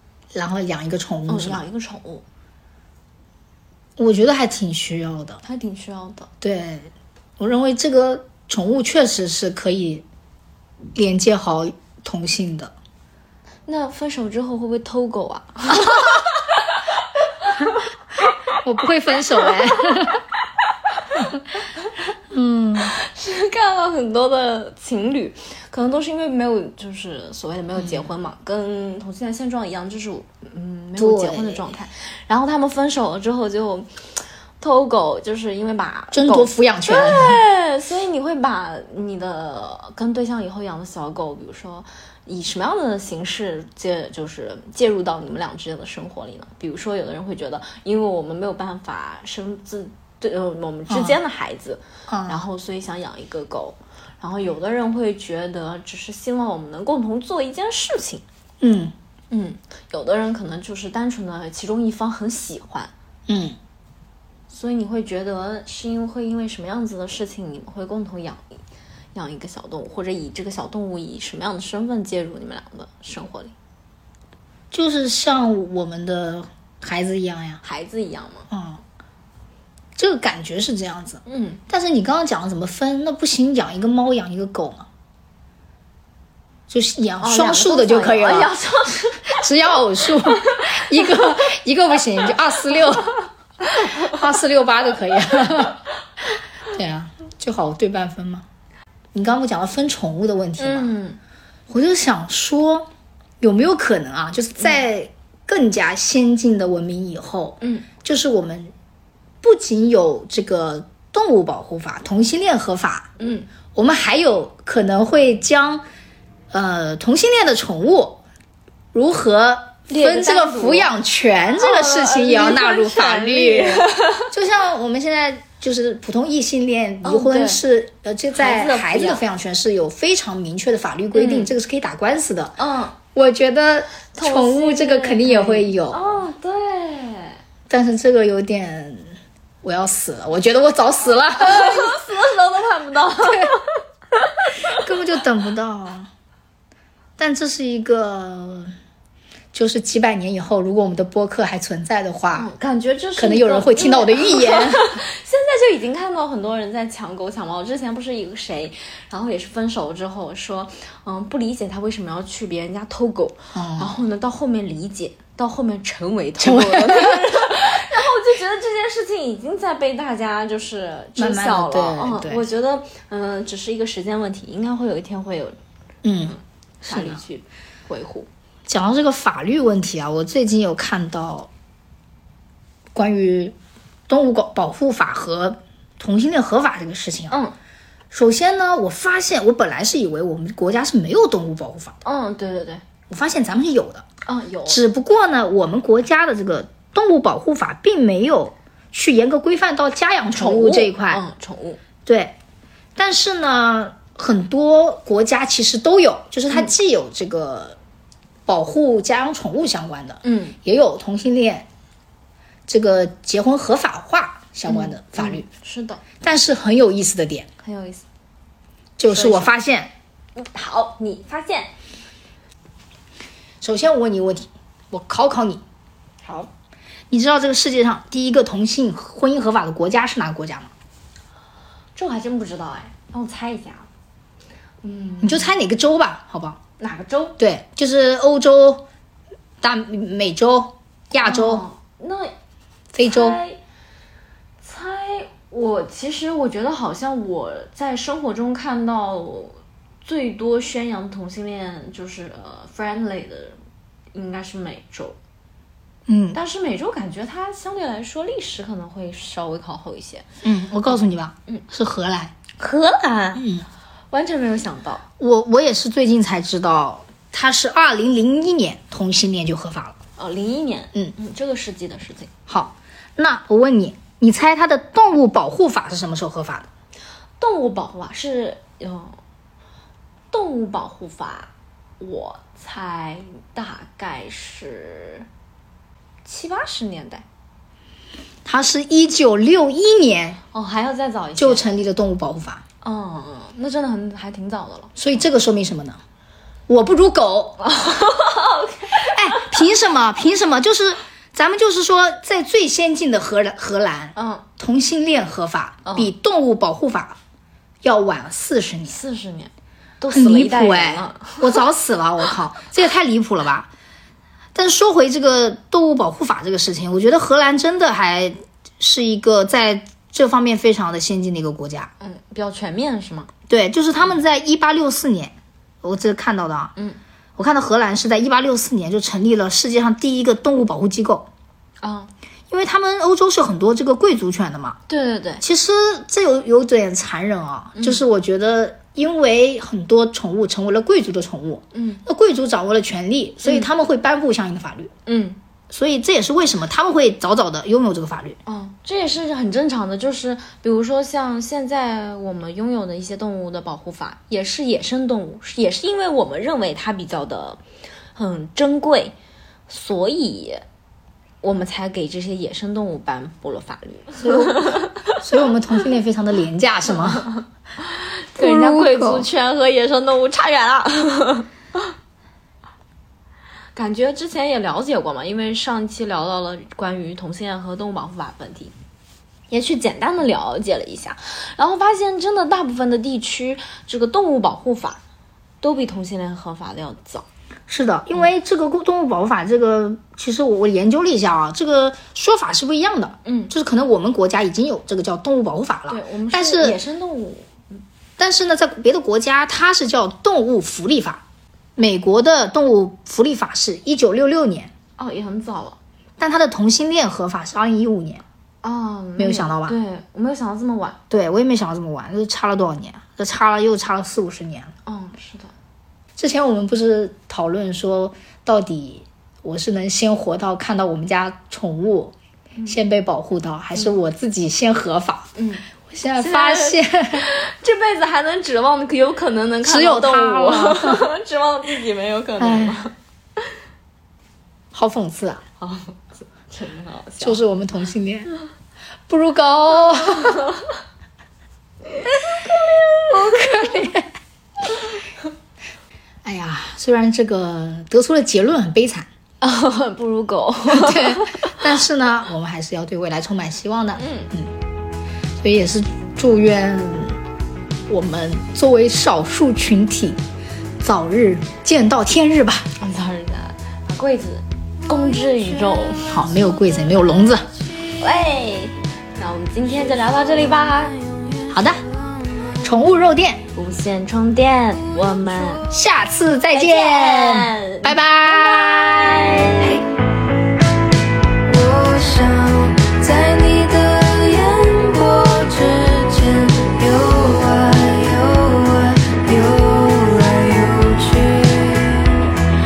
然后养一个宠物嗯，是吧？养一个宠物我觉得还挺需要的。还挺需要的。对，我认为这个宠物确实是可以连接好同性的。那分手之后会不会偷狗啊？我不会分手哎， 看到很多的情侣，可能都是因为没有，就是所谓的没有结婚嗯嘛，跟同性恋现状一样，就是嗯没有结婚的状态。然后他们分手了之后就偷狗，就是因为把 争狗夺抚养权。对， 所以你会把你的跟对象以后养的小狗，比如说以什么样的形式介，就是介入到你们俩之间的生活里呢？比如说，有的人会觉得，因为我们没有办法生自对呃我们之间的孩子，嗯然后所以想养一个狗。然后有的人会觉得，只是希望我们能共同做一件事情。 嗯嗯，有的人可能就是单纯的其中一方很喜欢，嗯，所以你会觉得是因为会因为什么样子的事情，你们会共同养养一个小动物，或者以这个小动物以什么样的身份介入你们俩的生活里，就是像我们的孩子一样呀。孩子一样吗？嗯，这个感觉是这样子。嗯，但是你刚刚讲了怎么分，那不行，养一个猫，养一个狗嘛，就是养双数的就可以了，哦两个哦都 想养只要 偶数，一个一个不行，就二四六，二四六八就可 以了。对啊，就好对半分嘛。你刚刚不讲到分宠物的问题吗？嗯，我就想说，有没有可能啊？就是在更加先进的文明以后，嗯，就是我们不仅有这个动物保护法、同性恋合法，嗯，我们还有可能会将呃同性恋的宠物如何列个分这个单独抚养权这个事情也要纳入法律哦离婚， 就像我们现在。就是普通异性恋离哦对婚是、呃，这孩子的抚在孩子的养抚养权是有非常明确的法律规定，这个是可以打官司的。嗯，我觉得同性宠物这个肯定也会有，哦，对，但是这个有点，我要死了，我觉得我早死了，死的时候都看不 到。根本就等不到。啊但这是一个，就是几百年以后，如果我们的播客还存在的话，嗯感觉这是嗯可能有人会听到我的预言。 现在就已经看到很多人在抢狗抢猫。之前不是一个谁，然后也是分手之后说，嗯，不理解他为什么要去别人家偷狗，嗯然哦后呢，到后面理解，到后面成为偷狗的那个人， 然后我就觉得这件事情已经在被大家就是知晓了。慢慢地嗯，对对我觉得嗯、只是一个时间问题，应该会有一天会有嗯，法律去维护。讲到这个法律问题啊，我最近有看到关于动物保保护法和同性恋合法这个事情啊。嗯首先呢，我发现我本来是以为我们国家是没有动物保护法的，嗯，对对对，我发现咱们是有的，嗯有，只不过呢，我们国家的这个动物保护法并没有去严格规范到家养宠物这一块。嗯，宠物，对，但是呢，很多国家其实都有，就是嗯它既有这个保护家养宠物相关的，嗯也有同性恋这个结婚合法化相关嗯的法律。是的，但是很有意思的点很有意思。嗯就是，我发现，好，你发现首先我问你一个问题，我考考你，好，你知道这个世界上第一个同性婚姻合法的国家是哪个国家吗？这我还真不知道哎，让我猜一下啊，你就猜哪个州吧，好吧？哪个州？对，就是欧洲、大美洲、亚洲、哦那非洲。猜我其实我觉得好像我在生活中看到最多宣扬同性恋就是呃 friendly 的，应该是美洲。嗯但是美洲感觉它相对来说历史可能会稍微靠后一些。嗯，我告诉你吧，嗯，是荷兰。荷兰，嗯，完全没有想到。我我也是最近才知道，它是二零零一年同性恋就合法了。哦，零一年，嗯嗯，这个世纪的事情。好，那我问你，你猜它的动物保护法是什么时候合法的？动物保护法是有动物保护法，我猜大概是七八十年代它是一九六一年哦，还要再早一些。就成立的动物保护法，嗯，嗯那真的很还挺早的了。所以这个说明什么呢？我不 如狗。哎，凭什么？凭什么？就是咱们就是说，在最先进的荷兰荷兰，嗯，同性恋合法比动物保护法要晚四十年。四十年，都死很了离一代谱人哎了。！ 我早死了，我靠，这也太离谱了吧！但是说回这个动物保护法这个事情，我觉得荷兰真的还是一个在这方面非常的先进的一个国家。嗯，比较全面是吗？对，就是他们在一八六四年，我这看到的啊，嗯，我看到荷兰是在一八六四年就成立了世界上第一个动物保护机构，啊、因为他们欧洲是很多这个贵族犬的嘛，对对对，其实这有有点残忍啊，就是我觉得，因为很多宠物成为了贵族的宠物，嗯，那贵族掌握了权力，所以他们会颁布相应的法律，嗯。所以这也是为什么他们会早早的拥有这个法律。哦，这也是很正常的，就是比如说像现在我们拥有的一些动物的保护法，也是野生动物，也是因为我们认为它比较的很珍贵，所以我们才给这些野生动物颁布了法律。所以我们 同性恋非常的廉价，是吗？对，人家贵族狗圈和野生动物差远 了。感觉之前也了解过嘛，因为上一期聊到了关于同性恋和动物保护法本地，也去简单的了解了一下，然后发现真的大部分的地区，这个动物保护法都比同性恋合法的要早。是的，嗯因为这个动物保护法，这个其实我我研究了一下啊，这个说法是不一样的。嗯就是可能我们国家已经有这个叫动物保护法了，对，我们但是是野生动物，但是呢，在别的国家它是叫动物福利法，美国的动物福利法是一九六六年，哦，也很早了。但它的同性恋合法是二零一五年。哦，没有想到吧对，我没有想到这么晚。对我也没想到这么晚，这差了多少年？这差了又差了四五十年了。嗯，是的。之前我们不是讨论说，到底我是能先活到看到我们家宠物先被保护到，还是我自己先合法？嗯，我现在发现，这辈子还能指望有可能能看到只有动他物 了，指望自己没有可能哎吗？，好讽刺 啊！好，真的好 笑。就是我们同性恋，不如狗。哎呀，虽然这个得出的结论很悲惨，不如 狗。对， 但是呢，我们还是要对未来充满希望的。嗯嗯，所以也是祝愿我们作为少数群体，早日见到天日吧。我操人家，把柜子公之于众。好，没有柜子，也没有笼子。喂，那我们今天就聊到这里吧。好的，宠物肉店，无线充电，我们下次再见，再见拜拜拜。